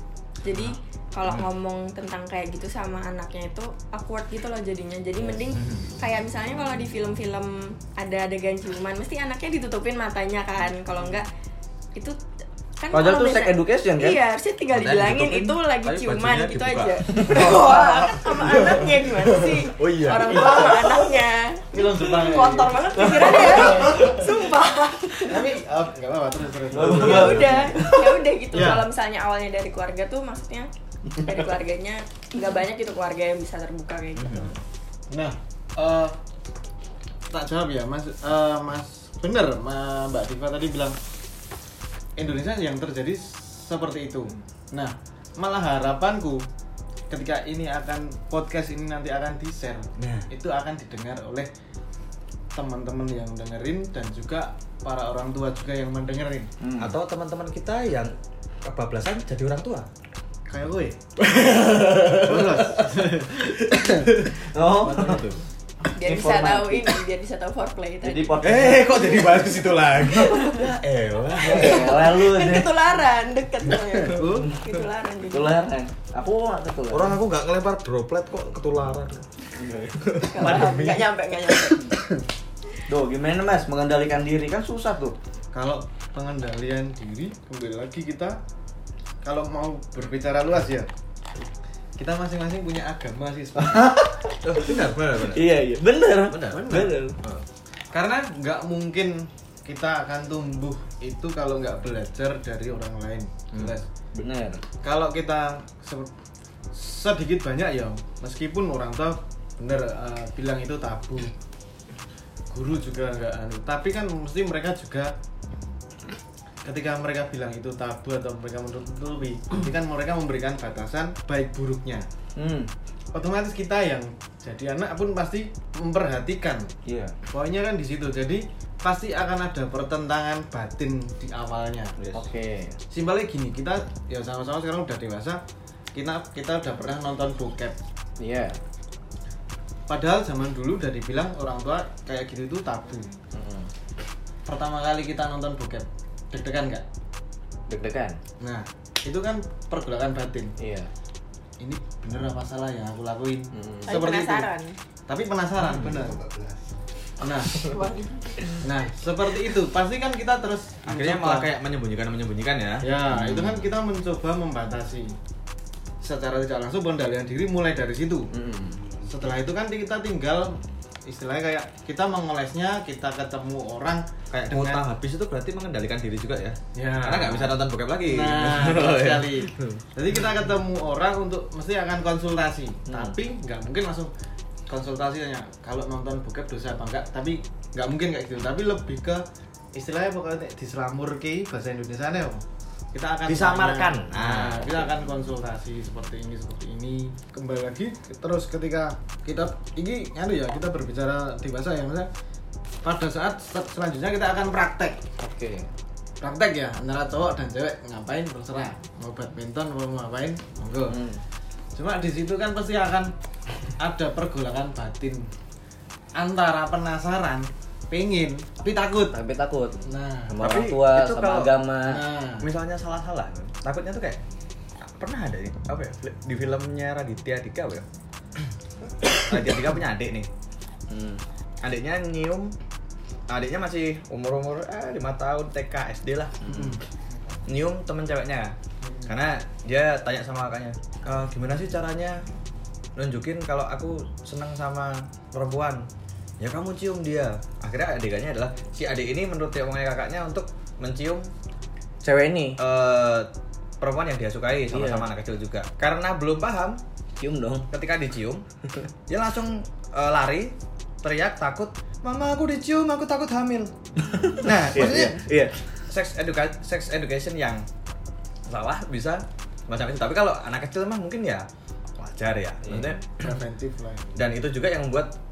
jadi Ah. kalau Hmm. ngomong tentang kayak gitu sama anaknya itu awkward gitu loh jadinya jadi mending Hmm. kayak misalnya kalau di film-film ada adegan ciuman mesti anaknya ditutupin matanya kan Hmm. kalau enggak itu kan Padahal tuh kalau sex biasa- education kan? iya harusnya tinggal Matanya dibilangin ditutupin, itu lagi tapi ciuman bajunya gitu dibuka. aja wah kan sama anaknya gimana sih Oh iya. orang tua sama anaknya Film Jepang. Iya, ya. kotor banget pikirannya ya sumpah Tapi oh, nggak apa-apa terus terus. ya udah ya udah gitu Iya. Ya. kalau misalnya awalnya dari keluarga tuh maksudnya dari keluarganya nggak banyak gitu keluarga yang bisa terbuka Iya. kayak gitu Nah, eh tak jawab ya, Mas. eh mas, bener, Ma- Mbak Diva tadi bilang Indonesia yang terjadi seperti itu. Nah, malah harapanku ketika ini akan podcast ini nanti akan di share, Nah. itu akan didengar oleh teman-teman yang dengerin dan juga para orang tua juga yang mendengerin. atau teman-teman kita yang kebablasan jadi orang tua Kayak gue. Bolos. Oh. Gitu. Ini biar bisa formal. tahu ini biar bisa tahu foreplay Jadi tadi podcast. eh kok jadi bahas ke situ lagi ya elah lalu kan ketularan deket tuh ketularan jadi. Iya. ketularan. eh. Aku nggak ketularan. orang aku nggak ngelempar droplet kok ketularan Ketularan. nggak nyampe nggak nyampe Duh, gimana Mas mengendalikan diri kan susah tuh. kalau pengendalian diri kembali lagi kita kalau mau berbicara luas ya kita masing-masing punya agama sih sebenarnya. oh, benar benar benar Iya, iya. Bener. Bener. Bener. Oh. karena nggak mungkin kita akan tumbuh itu kalau nggak belajar dari orang lain jelas Bener. kalau kita se- sedikit banyak ya meskipun orang tua bener eh, bilang itu tabu guru juga nggak anu tapi kan mesti mereka juga ketika mereka bilang itu tabu atau mereka menutupi itu kan mereka memberikan batasan baik buruknya Hmm. otomatis kita yang jadi anak pun pasti memperhatikan Iya. poinnya kan di situ jadi pasti akan ada pertentangan batin di awalnya Oke. simpelnya gini kita ya sama-sama sekarang udah dewasa kita kita udah pernah nonton bokep Iya. padahal zaman dulu udah dibilang orang tua kayak gitu itu tabu Hmm. pertama kali kita nonton bokep deg-degan nggak Deg-degan. nah itu kan pergolakan batin Iya. ini bener apa salah yang aku lakuin Hmm. Tapi penasaran tapi penasaran bener nah Waduh. nah seperti itu pasti kan kita terus akhirnya mencoba. malah kayak menyembunyikan menyembunyikan ya ya itu kan kita mencoba membatasi secara tidak langsung pengendalian diri mulai dari situ Mm-mm. setelah itu kan kita tinggal istilahnya kayak kita mengolesnya kita ketemu orang kayak kuota habis itu berarti mengendalikan diri juga ya Ya. karena nggak bisa nonton bokep lagi nah Oh, benar ya. sekali jadi kita ketemu orang untuk mesti akan konsultasi tapi nggak mungkin langsung konsultasinya kalau nonton bokep dosa apa enggak tapi nggak mungkin kayak gitu tapi lebih ke istilahnya pokoknya diselamur ke bahasa Indonesia nih kita akan Disamarkan. Nah, nah, kita akan konsultasi seperti ini seperti ini kembali lagi terus ketika kita ini anu ya kita berbicara dewasa ya maksudnya pada saat sel- selanjutnya kita akan praktek Oke. praktek ya antara cowok dan cewek ngapain terserah mau badminton mau ngapain monggo cuma di situ kan pasti akan ada pergolakan batin antara penasaran pengen tapi takut tapi takut nah sama Tapi orang tua itu sama kalau- Hmm. agama nah misalnya salah-salah takutnya tuh kayak pernah ada nih, apa ya fil- di filmnya Raditya Dika apa ya Raditya Dika punya adik nih Hmm. adiknya nyium adiknya masih umur umur eh, 5 tahun TK SD lah nyium temen ceweknya karena dia tanya sama kakaknya "E, gimana sih caranya nunjukin kalau aku seneng sama perempuan ya kamu cium dia akhirnya adegannya adalah si adik ini menurut omongannya kakaknya untuk mencium cewek ini eh, perempuan yang dia sukai sama-sama Iya. anak kecil juga karena belum paham cium dong ketika dicium dia langsung eh, lari teriak takut mama aku dicium aku takut hamil nah maksudnya iya. sex educa- sex education yang salah bisa macam itu tapi kalau anak kecil emang mungkin ya wajar Iya. ya maksudnya preventif lah dan itu juga yang membuat